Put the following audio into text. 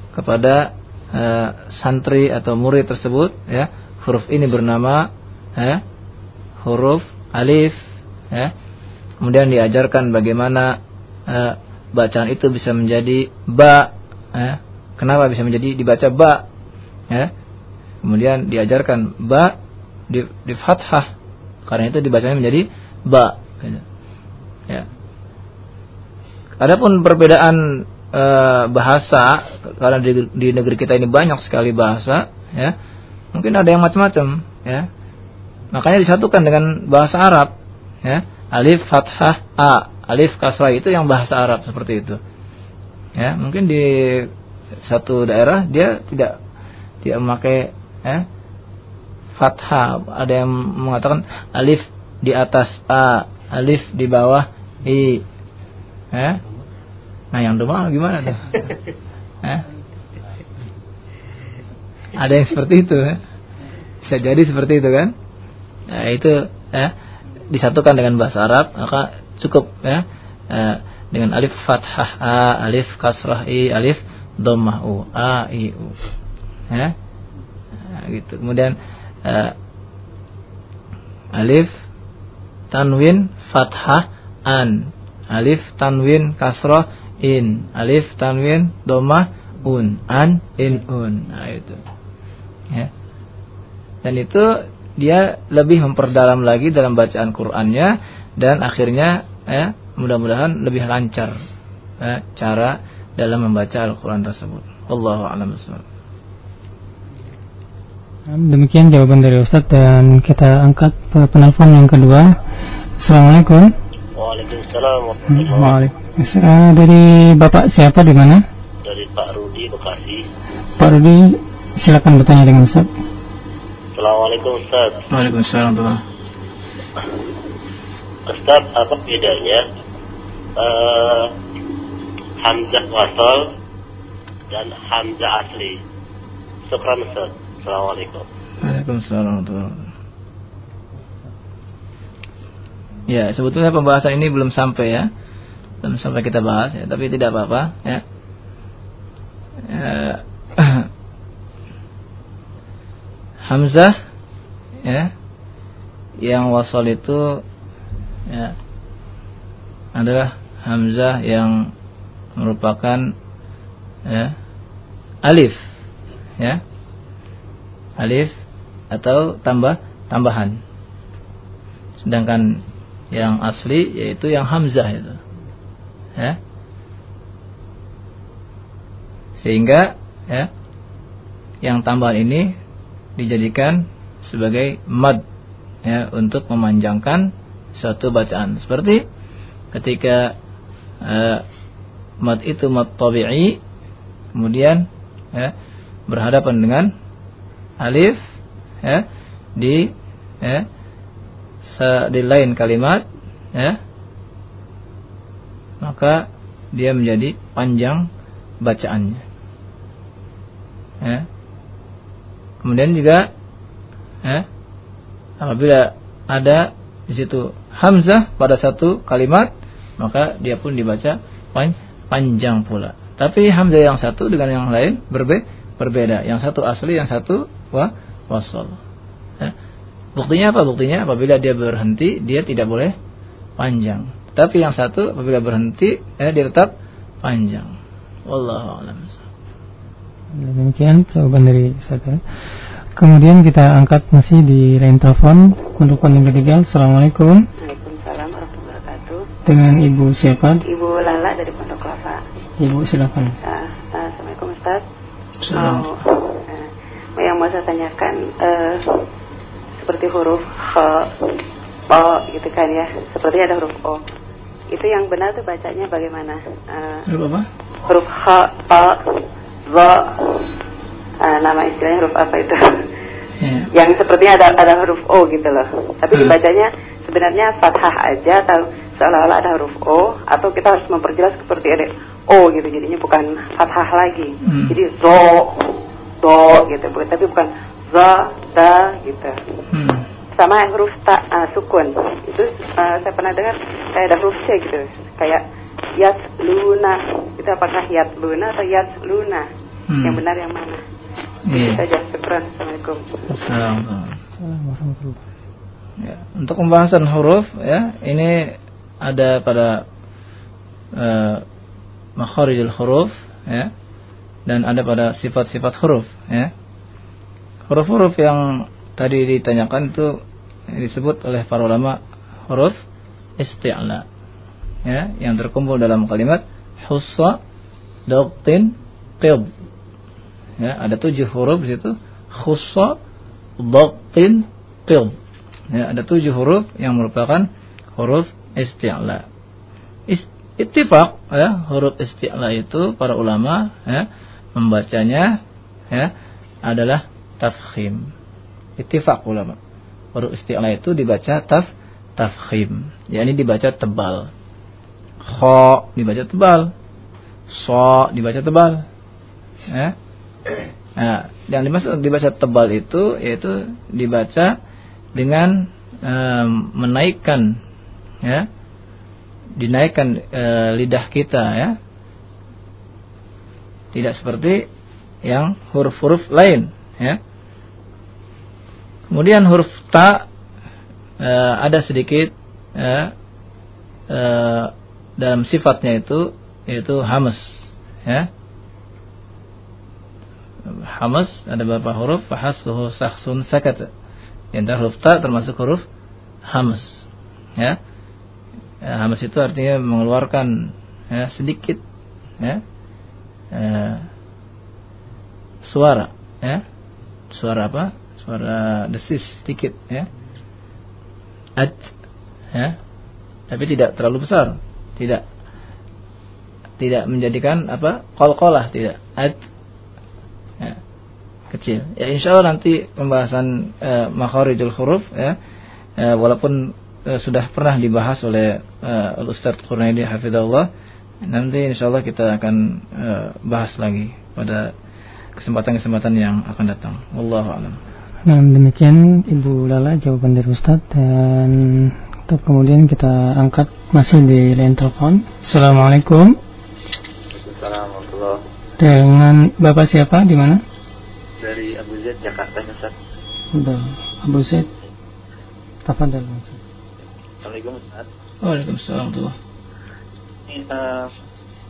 kepada uh, santri atau murid tersebut ya. Huruf ini bernama ya huruf alif ya. Kemudian diajarkan bagaimana uh, bacaan itu bisa menjadi ba ya. Kenapa bisa menjadi dibaca ba ya. Kemudian diajarkan ba di, di fathah. Karena itu dibacanya menjadi ba ya Adapun perbedaan e, bahasa karena di, di negeri kita ini banyak sekali bahasa, ya. Mungkin ada yang macam-macam, ya. Makanya disatukan dengan bahasa Arab, ya. Alif fathah a, alif kasrah itu yang bahasa Arab seperti itu. Ya, mungkin di satu daerah dia tidak tidak memakai ya, fathah, ada yang mengatakan alif di atas a, alif di bawah i. Ya, Nah yang demam gimana tuh? eh? Ada yang seperti itu ya? Bisa jadi seperti itu kan? Nah, itu ya disatukan dengan bahasa Arab maka cukup ya eh, dengan alif fathah a, alif kasrah i, alif dhammah u, a i u. Ya. Nah, gitu. Kemudian eh, alif tanwin fathah an, alif tanwin kasrah in alif tanwin domah un an in un nah itu ya dan itu dia lebih memperdalam lagi dalam bacaan Qur'annya dan akhirnya ya mudah-mudahan lebih lancar ya, cara dalam membaca Al-Qur'an tersebut. Allahu a'lam Demikian jawaban dari Ustaz dan kita angkat penelpon yang kedua. Assalamualaikum. Waalaikumsalam warahmatullahi Uh, dari Bapak siapa di mana? Dari Pak Rudi Bekasi. Pak Rudi, silakan bertanya dengan Ustaz. Assalamualaikum Ustaz. Waalaikumsalam Ustaz, apa bedanya uh, Hamzah wasal dan Hamzah asli? Syukran Ustaz. Assalamualaikum. Waalaikumsalam Ya, sebetulnya pembahasan ini belum sampai ya belum sampai kita bahas ya, tapi tidak apa-apa ya. ya. Hamzah ya yang wasal itu ya adalah hamzah yang merupakan ya alif ya alif atau tambah tambahan sedangkan yang asli yaitu yang hamzah itu ya. Sehingga ya yang tambahan ini dijadikan sebagai mad ya untuk memanjangkan suatu bacaan. Seperti ketika uh, mad itu mad tabi'i kemudian ya berhadapan dengan alif ya di ya di lain kalimat ya maka dia menjadi panjang bacaannya. Ya. Kemudian juga ya, apabila ada di situ hamzah pada satu kalimat, maka dia pun dibaca panjang pula. Tapi hamzah yang satu dengan yang lain berbe berbeda. Yang satu asli, yang satu wa wasal. Ya. Buktinya apa? Buktinya apabila dia berhenti, dia tidak boleh panjang. Tapi yang satu apabila berhenti eh, dia tetap panjang. Wallahu a'lam. Demikian jawaban dari saya. Kemudian kita angkat masih di line telepon untuk yang ketiga. Assalamualaikum. Waalaikumsalam warahmatullahi wabarakatuh. Dengan Ibu siapa? Ibu Lala dari Pondok Kelapa. Ibu silakan. Uh, Assalamualaikum Ustaz. Assalamualaikum. Mau, uh, yang mau saya tanyakan, uh, seperti huruf H, O gitu kan ya. Seperti ada huruf O. Itu yang benar tuh bacanya bagaimana? Uh, Huruf apa? huruf H, O, Z. Uh, nama istilahnya huruf apa itu? Ya. yang sepertinya ada ada huruf O gitu loh. Tapi Hmm. dibacanya sebenarnya fathah aja atau seolah-olah ada huruf O atau kita harus memperjelas seperti ada O gitu jadinya bukan fathah lagi. Hmm. Jadi zo do gitu tapi bukan za da gitu. Hmm. Sama huruf ta ah, sukun. Itu ah, saya pernah dengar kayak ada huruf C gitu. Kayak yat luna. Itu apakah yat luna atau yat luna? Hmm. Yang benar yang mana? Iya. Itu saja. Syukran. Assalamualaikum. Assalamualaikum. Ya, untuk pembahasan huruf ya, ini ada pada uh, makharijul huruf ya dan ada pada sifat-sifat huruf ya. Huruf-huruf yang tadi ditanyakan itu disebut oleh para ulama huruf isti'la ya yang terkumpul dalam kalimat hussa daqtin qid ya ada tujuh huruf di situ. Khussa daqtin qid ya ada tujuh huruf yang merupakan huruf isti'la Is- ittifaq ya huruf isti'la itu para ulama ya membacanya ya adalah tafkhim ittifaq ulama. Huruf isti'la itu dibaca taf tafkhim yakni dibaca tebal. Kha dibaca tebal. So dibaca tebal. Ya. Nah, yang dimaksud dibaca tebal itu yaitu dibaca dengan em, menaikkan ya. Dinaikkan eh, lidah kita ya. Tidak seperti yang huruf-huruf lain ya kemudian huruf ta eh, ada sedikit ya, eh, dalam sifatnya itu yaitu hamas ya. Hamas ada beberapa huruf fahasluhu sakhsun sakat. Antara huruf ta termasuk huruf hamas ya. Ya, hamas itu artinya mengeluarkan ya, sedikit ya, eh, suara ya. Suara apa suara desis sedikit ya. Ad ya. Tapi tidak terlalu besar. Tidak tidak menjadikan apa kol-kolah tidak. Ad ya, kecil. Ya insya Allah nanti pembahasan eh, makharijul huruf ya. Eh, walaupun eh, sudah pernah dibahas oleh eh, Ustaz Qurnaidi nanti insya Allah kita akan eh, bahas lagi pada kesempatan-kesempatan yang akan datang. Wallahu a'lam Nah demikian Ibu Lala jawaban dari Ustadz dan tetap kemudian kita angkat masih di line telepon. Assalamualaikum. Assalamualaikum Dengan Bapak siapa di mana? dari Abu Zaid Jakarta Ustaz. Udah Abu Zaid. Tafadhal. Ustaz. Assalamualaikum Ustaz. Waalaikumsalam warahmatullahi Ini eh